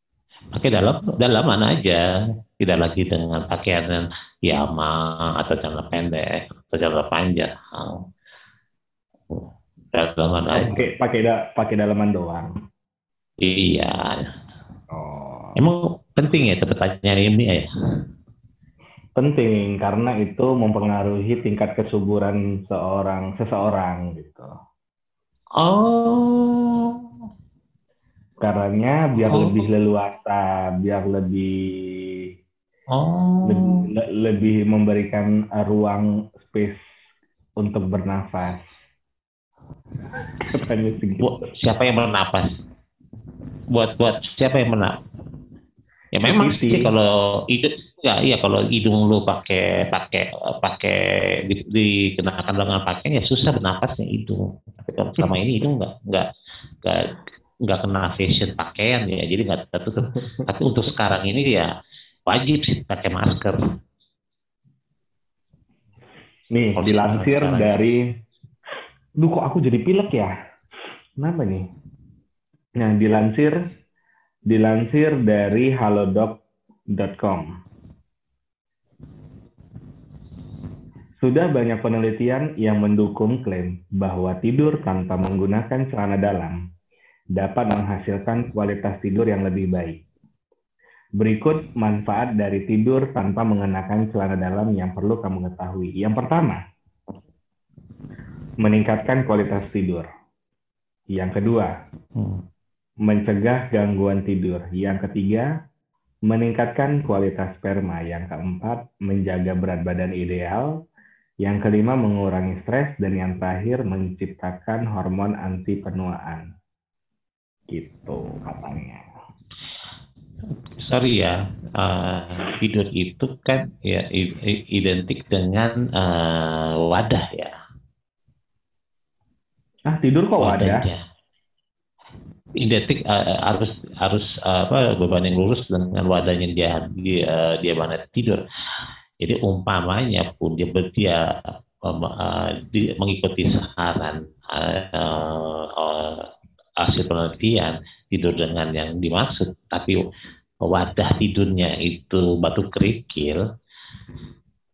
pakai dalam dalaman aja tidak lagi dengan pakaian yang yama atau celana pendek atau celana panjang dalaman aja Pakai pakai da- pakai daleman doang. iya. Emang penting ya pertanyaan ini ya Penting karena itu mempengaruhi tingkat kesuburan seorang seseorang gitu. oh Karena biar Oh. lebih leluasa, biar lebih oh lebih, le- lebih memberikan ruang space untuk bernafas. Katanya segitu. buat siapa yang bernapas buat buat siapa yang bernapas ya memang sih kalau hidung ya iya kalau hidung lu pakai pakai pakai di, dikenakan dengan pakaian ya susah bernapasnya hidung. Tapi kalau selama ini hidung nggak nggak nggak nggak kena fashion pakaian ya jadi nggak tertutup. Tapi untuk sekarang ini ya wajib sih pakai masker. Nih, Kalau dilansir dari Duh kok aku jadi pilek ya? Kenapa nih? Nah, dilansir dilansir dari halodoc.com. Sudah banyak penelitian yang mendukung klaim bahwa tidur tanpa menggunakan celana dalam dapat menghasilkan kualitas tidur yang lebih baik. Berikut manfaat dari tidur tanpa mengenakan celana dalam yang perlu kamu ketahui. Yang pertama, meningkatkan kualitas tidur. Yang kedua, Hmm. Mencegah gangguan tidur. Yang ketiga, meningkatkan kualitas sperma. Yang keempat, menjaga berat badan ideal. Yang kelima, mengurangi stres. Dan yang terakhir, menciptakan hormon anti penuaan. Gitu katanya. sorry ya eh, tidur itu kan ya identik dengan eh, wadah ya Ah, tidur kok wadah? wadahnya identik eh, harus harus eh, apa berbanding lurus dengan wadahnya dia dia dia mana tidur. Jadi umpamanya pun dia dia em, eh, di- mengikuti saran eh, eh, hasil penelitian tidur dengan yang dimaksud. Tapi wadah tidurnya itu batu kerikil